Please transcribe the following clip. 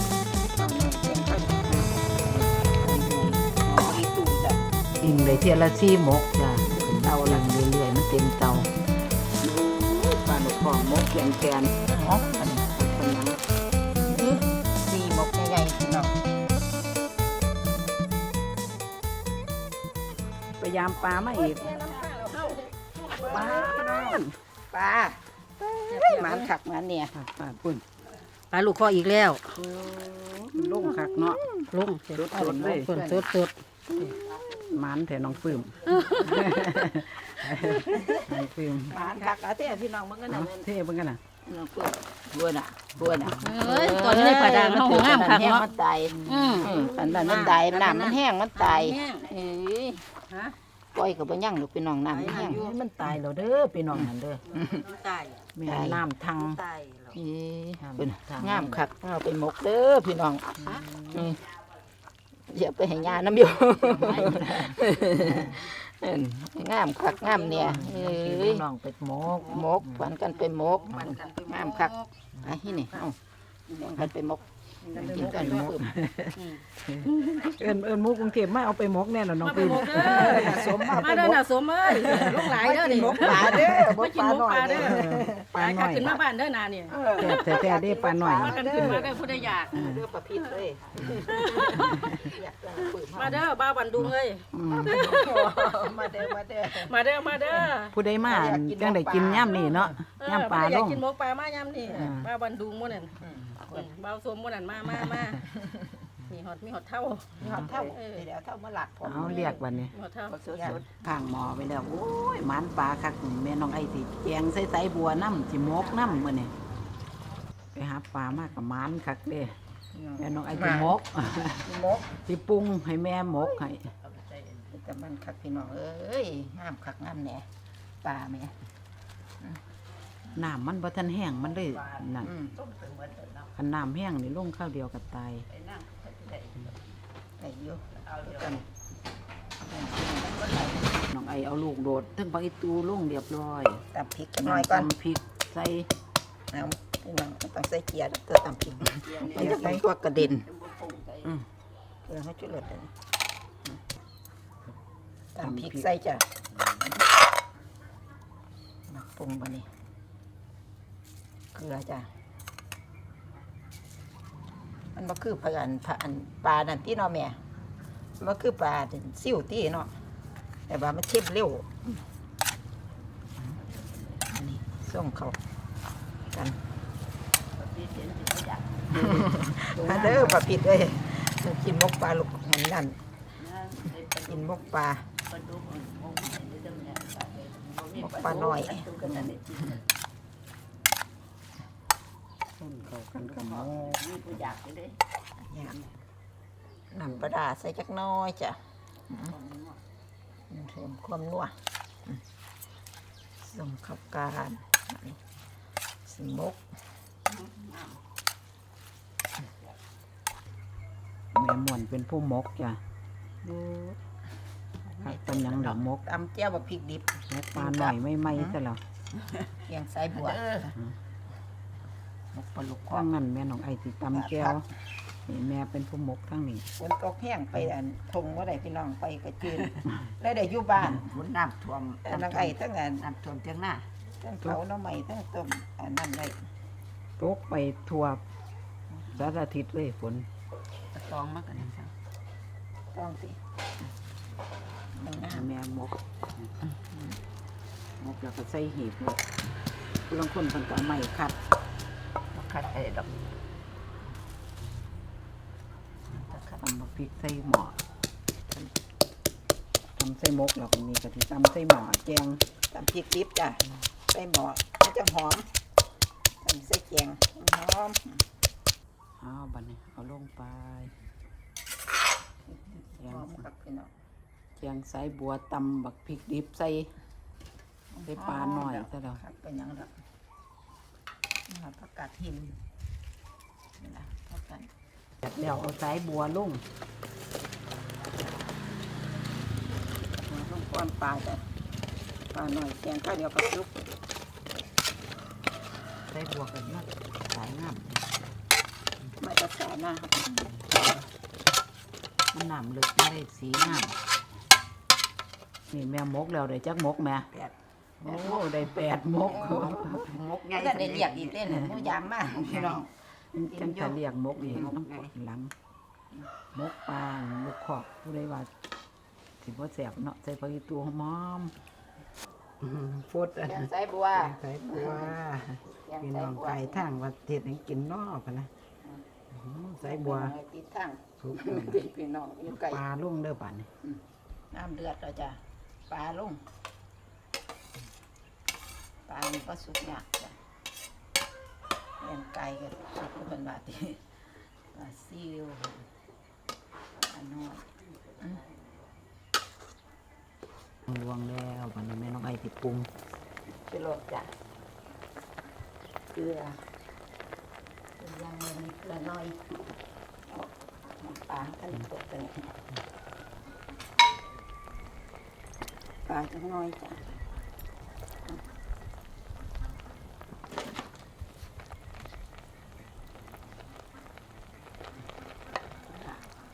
เอาหน่อยเป็นข้าวเอาอีตูจ้ะอิงได้เทียละซี่หมกจ้ะเป็นเตาลังเรื่อยๆมันเต็มเตาปลาหนุกของมกแกนแกนเนาะอันนี้เป็นหยังสีหมกใหญ่ๆเนาะ พยายามปลามาอีกปลาปลาเฮ้ยหมันขักหมันเนี่ยปลาปุ่นปลาลูกคออีกแล้วลงคักเนาะลงเสร็จสดๆเลยคนสดสดหมันแถน้องปื้มน้องปื้มหมันขักเอาเต้พี่น้องมันก็เนาะนั่นเท่เบิ่งกันน่ะน้องเพื่ อนด้วยน่ะด้วยน่ะเอ้ยก่อนนี้ปลาดังเขางามคักแห้งเนาะมันตายอืมอืมอันนั้นมันตายน้ำมันแห้งมันตายแห้งเอ้ยฮะปล่อยกับไปยั่งลูกพี่น้องน้ำมันแห้งให้มันตายแล้วเด้อพี่น้องนั่นเด้อตายแม่น้ำทังตายแล้วเอ้ยงามเป็นทางงามคักเอาไปหมกเด้อพี่น้องอืมเดี๋ยวไปให้ยาน้ำอยู่เอิ่นงามคักงามเนี่ยเอ้ยน้องเป็ดหมกหมกฝันกันไปหมกงามคัก ไอ้นี่นี่เอ้าฝันกันไปหมก กินกันหมกเอิ้นเอิ้นหมูกรุงเทพมาเอาไปหมกแน่นอนน้องปื้มสมมามาไปเด้อหมน่ะกสมเอ้ยลูกหลายเด้อกินนี่หมกปลาเด้อหมมากกิปนลาหมกหน่อยปลาเด้เด้ออปลาไปหน่อยขึ้นมาบ้านเด้อนาเนี่ยแท้แท้ๆเด้ปลาหน่อยมากันขึ้นมาได้ผู้ใดอยากเด้อปลาพิษเลยมาเด้อบ้าบันดุงเอ้ยอืมมาเด้อมาเด้อมาเด้อมาเด้อผู้ใดมาจังได้กินย่ำนี่เนาะเออย่ำปลาอลยากงกินหมกปลามายำนี่อ่าบ้าบันดุงมื้อนั้น บ้าสมมื้อนั้นมามามามีฮอดมีฮอดเท่ามีหอดเท่าเดี๋ยวเท่ามาหลักผมเอาเรียกวันนี้มีฮอดเท่าสดสดข้างหมอไปแล้วโอ้ยหมันปลาคักแม่น้องไอ้สิแกงใส่ใส่บัวน้ำสิหมกน้ำมื้อนี่ไปหาปลามากกับมันคักเด้แม่น้องไอ้สิหมกหมกสิปรุงให้แม่หมกให้แต่มันคักพี่น้องเอ้ยงามคักงามแหน่ปลาแม่น้ำมันบ่ทันแห้งมันเลยนั่นอืมคันน้ำแห้งนี่ลงข้าวเดียวก็ตายได้อยู่กันน้องไอ้เอาลูกโดดถึงปลาอีตูลงเรียบร้อยตำพริกกันหน่อยก่อนตำพริกใส่เอาพี่น้องต้องใส่เกียร์ตัวตำพริกมันจะเป็นตัวกระเด็นอืมเพื่อให้ช่วยลดเลยตำพริกใส่จ้ะมาปรุงบะนี่เกลือจ้ะ มันบ่คือผักอันผักอันปลานั่นที่เนาะแม่มันบ่คือปลาซิ่วที่เนาะแต่ว่ามันเทียบเร็วอันนี้ส่งเขากันมาเด้อปลาผิดเลยกินมกปลาลูกเห็นนั่นกินมกปลามกปลาน้อย ต้น เข้ากันกับหมกเนี่ยน้ำปลาดาใส่จักหน้อยจ้ะอืมเพิ่มความนัวอืมส่งเข้ากันสมกแม่ม่วนเป็นผู้หมกจ้ะคักเป็นหยังดอกหมกตำเจ้าบะพริกดิบหมกปลาหน่อยไม่ไหมซะแล้วเกียงสายบัว มกปลาลูกคข้าองนั้นแม่น้องไอ้สิตำแก้วนี่แม่เป็นผู้หมกทั้งนี้ฝนตกแห้งไปอันทงว่าได้พี่น้องไปกระจืนแล้วได้อยู่บ้านฝนน้ำท่วมแต่นางไอ้ทั้งอันน้ำท่วมเทียงหน้าทั้งเขาหน้ำใหม่ทั้งต้มอันนั้นได้ตกไปทั่วสารทิศเลยฝนตองมากกันนะครับต้องสิมันงามแม่หมกหมกแล้วก็ใส่หีบเลยผู้ลางคนเพิ่นก็เอาไม้คัดมา คัดไอ้ดอกตำบักพริกใส่หม้อทำใส่หมกแล้วก็นี่ก็สิตำใส่หม้อแกงตำพริกดิบจ้ะใส่หม้อมันจะหอมตำใส่แกงหอมอ้าวบัดนี้เอาลงไปแกหงอมครับพี่น้องแกงใส่บัวตำบักพริกดิบใส่ใส่ปลาหน่อยซะแล้วครับเป็นหยังดอก นะะผักกาดหินงนะดแล้วเอาสายบัวลงบัวลงก้อนปลาจ้ะปลาหน่อยแกงข้าเดียวกับซุปสายบัวกันนะกสายน้ำไม่ประสานนะครับมันหน้ำลึกได้สีน้ำนี่แม่มกแล้วเดี๋ยวจักมกแม่ โอ้ได้แปดมกมกใหญ่ได้ได้เรียกอีกเต้นหมูยามมากพี่น้องจังจะเรียกมกอีกต้องกดหลังมกปลาลูกขอบผู้ใดว่าสิบ่แสบเนาะใส่ผักอีตูหอมพูดอันแกงใส่บัวใส่บัวแกงพี่ใส่น้องบัวไก่ทางวัดเทศให้กินนอกกันนะอื้อใส่บัวติดทางสุกพี่น้องอยู่ไกลปลาลุ่งเด้อป่านนี้น้ำเดือดแล้วจ้ะปลาลงป ลามันก็สุกยากจ้ะแกงไก่ก็สุกเป็นบาทีปลาซิวปลาหน่อยลวงแล้ววันนี้แม่น้องไอติปรุงชิโรสจ้ะเกลือเกลือยังไม่มีเกลือน้อยเอาน้ำปลากันตกกันปลาจังน้อยจ้ะ